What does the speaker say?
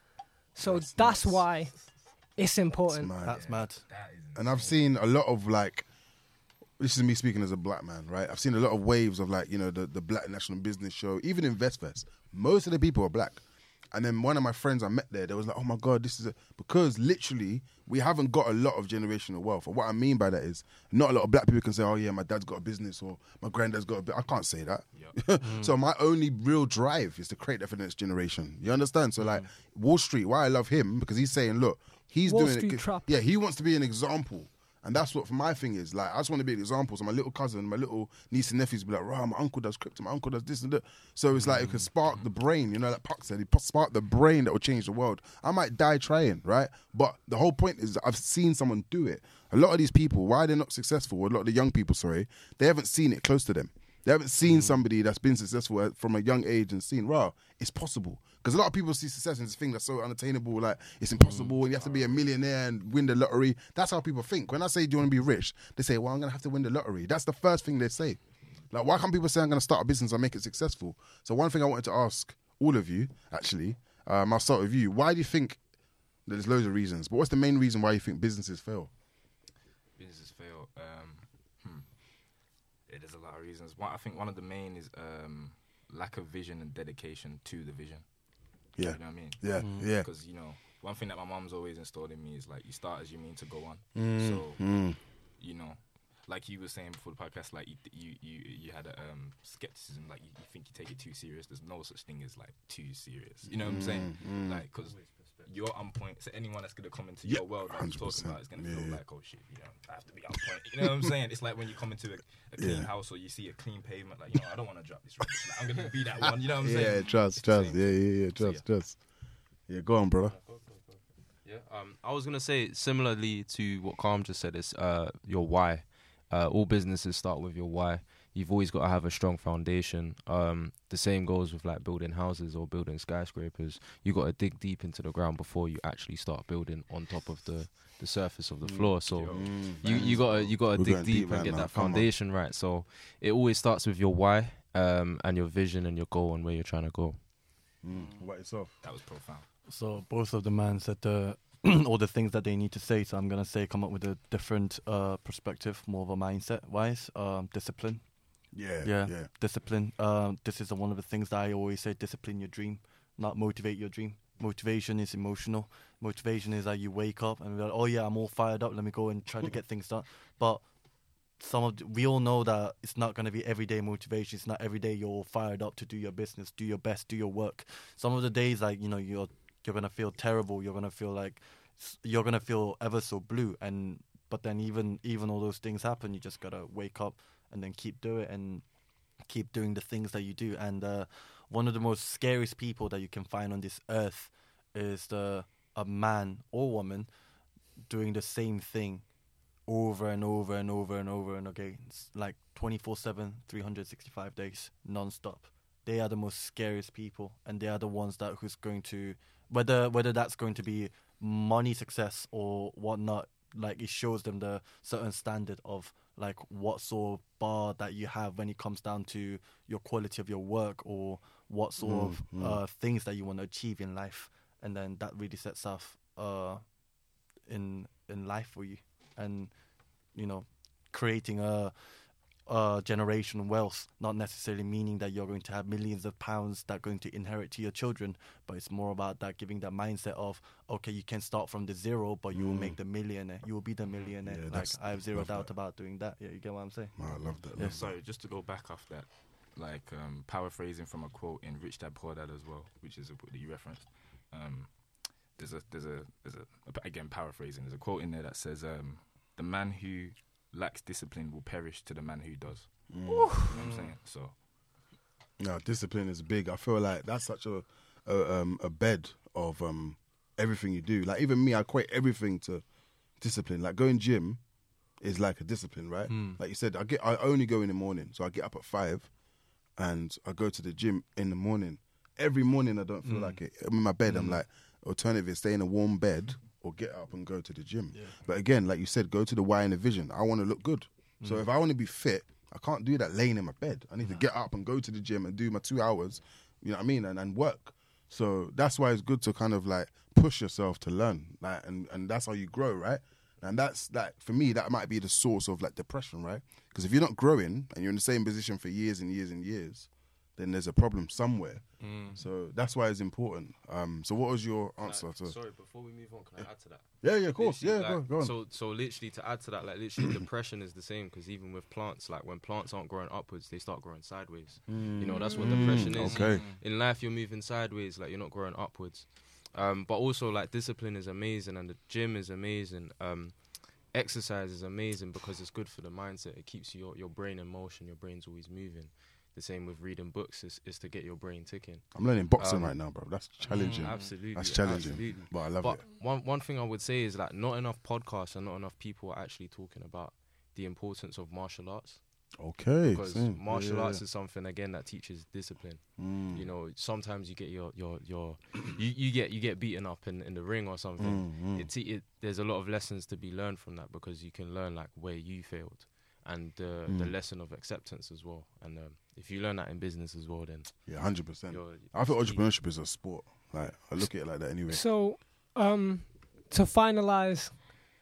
So That's that's, nuts. why it's It's important. mad. That's mad. and I've seen a lot of like this is me speaking as a black man, right? I've seen a lot of waves of like, you know, the, the Black National Business Show, even InvestFest. Most of the people are black. And then one of my friends I met there, they was like, oh my God, this is a, because literally we haven't got a lot of generational wealth. And what I mean by that is not a lot of black people can say, oh yeah, my dad's got a business or my granddad's got a bit. I can't say that. so my only real drive is to create that for the next generation. You understand? So like mm. Wall Street, why I love him, because he's saying, look, he's Wall doing Street it. trap. Yeah, he wants to be an example. And that's what my thing is. Like, I just want to be an example. So my little cousin, my little niece and nephews be like, "Rah, my uncle does crypto, my uncle does this and that." So it's like it can spark the brain. You know, like Puck said, he pu- spark the brain that will change the world. I might die trying, right? But the whole point is, I've seen someone do it. A lot of these people, why they're not successful, or a lot of the young people, sorry, they haven't seen it close to them. They haven't seen mm. somebody that's been successful from a young age and seen, wow, it's possible. Because a lot of people see success as this thing that's so unattainable, like it's impossible, and you have to be a millionaire and win the lottery. That's how people think. When I say, do you want to be rich? They say, well, I'm going to have to win the lottery. That's the first thing they say. Like, why can't people say, I'm going to start a business and make it successful? So, one thing I wanted to ask all of you, actually, um, I'll start with you. Why do you think, there's loads of reasons, but what's the main reason why you think businesses fail? businesses fail. Um, hmm. yeah, there's a lot of reasons. One, I think one of the main is um, lack of vision and dedication to the vision. Yeah. You know what I mean? Yeah, yeah. Because you know, one thing that my mom's always installed in me is like you start as you mean to go on. Mm, So you know, like you were saying before the podcast, like you you you, you had a um, skepticism, like you, you think you take it too serious. There's no such thing as like too serious. You know what I'm saying? Mm, Like because you're on point. So anyone that's gonna come into Yeah, your world that you're talking about is gonna yeah, feel yeah. like, oh shit, you know, I have to be on point. You know what I'm saying? It's like when you come into a, a clean Yeah. house or you see a clean pavement, like you know, I don't want to drop this rubbish. Like, I'm gonna be that one. You know what I'm Yeah, saying? Yeah, trust, It's trust. same. Yeah, yeah, yeah, So, trust, trust. Yeah, go on, brother. Yeah, um, I was gonna say similarly to what Calm just said is uh, your why. Uh, all businesses start with your why. You've always got to have a strong foundation. Um, the same goes with like building houses or building skyscrapers. You got to dig deep into the ground before you actually start building on top of the, the surface of the floor. So you you gotta you gotta We're dig going deep, deep and get now, that foundation right. So it always starts with your why um, and your vision and your goal and where you're trying to go. Mm. What about yourself? That was profound. So both of the man said the all the things that they need to say. So I'm gonna say come up with a different uh, perspective, more of a mindset wise. Um, discipline, Yeah, Yeah. yeah. discipline. Um, this is one of the things that I always say: discipline your dream, not motivate your dream. Motivation is emotional. Motivation is like you wake up and be like, oh yeah, I'm all fired up. Let me go and try to get things done. But some of the, we all know that it's not going to be everyday motivation. It's not every day you're all fired up to do your business, do your best, do your work. Some of the days, like you know, you're you're gonna feel terrible. You're gonna feel like you're gonna feel ever so blue. And but then even even all those things happen, you just gotta wake up and then keep doing it and keep doing the things that you do. And uh, one of the most scariest people that you can find on this earth is the a man or woman doing the same thing over and over and over and over and again. It's like 24 7, 365 days, non stop. They are the most scariest people, and they are the ones that who's going to, whether whether that's going to be money success or whatnot, like it shows them the certain standard of like what sort of bar that you have when it comes down to your quality of your work or what sort of uh, things that you want to achieve in life, and then that really sets off uh, in in life for you, and you know, creating a, a generational wealth, not necessarily meaning that you're going to have millions of pounds that are going to inherit to your children, but it's more about that giving that mindset of okay, you can start from the zero, but you will make the millionaire. You will be the millionaire. Yeah, like I have zero doubt that. about doing that. Yeah, you get what I'm saying. Oh, I love that. Yeah. love Sorry, just to go back off that, like um, paraphrasing from a quote in Rich Dad Poor Dad as well, which is a book that you referenced. Um, there's a there's a there's a again paraphrasing. There's a quote in there that says, um, "The man who lacks discipline will perish to the man who does." You know what I'm saying? So No, discipline is big. I feel like that's such a a, um, a bed of um, everything you do. Like even me, I equate everything to discipline. Like going gym is like a discipline, right? Like you said, I get I only go in the morning, so I get up at five, and I go to the gym in the morning. Every morning, I don't feel like it. I'm in my bed. I'm like, alternative is stay in a warm bed or get up and go to the gym. But again, like you said, go to the why and the vision. I want to look good. So mm. if I want to be fit, I can't do that laying in my bed. I need to get up and go to the gym and do my two hours, you know what I mean, and, and work. So that's why it's good to kind of like push yourself to learn, like, and and that's how you grow, right? And that's like for me, that might be the source of like depression, right? Because if you're not growing and you're in the same position for years and years and years, then there's a problem somewhere. So that's why it's important. Um, so what was your answer to? Sorry, before we move on, can I add to that? Yeah, yeah, of course, yeah, Literally, go, like, go on. So, so literally to add to that, like literally, depression is the same because even with plants, like when plants aren't growing upwards, they start growing sideways. You know, that's what depression is. Mm. okay. In life, you're moving sideways, like you're not growing upwards. Um, but also, like discipline is amazing, and the gym is amazing. Um, exercise is amazing because it's good for the mindset. It keeps your your brain in motion. Your brain's always moving. The same with reading books is, is to get your brain ticking. I'm learning boxing Um, right now, bro. That's challenging. Absolutely, That's challenging, absolutely. but I love But it. one one thing I would say is that not enough podcasts and not enough people are actually talking about the importance of martial arts Okay, because same. martial Yeah, arts yeah. is something again that teaches discipline. Mm. You know, sometimes you get your your your you, you get you get beaten up in, in the ring or something. Mm, mm. It, te- it there's a lot of lessons to be learned from that because you can learn like where you failed and uh, the Mm. lesson of acceptance as well. And um, if you learn that in business as well, then Yeah, hundred percent. I think entrepreneurship is a sport. Like I look at it like that anyway. So, um, to finalize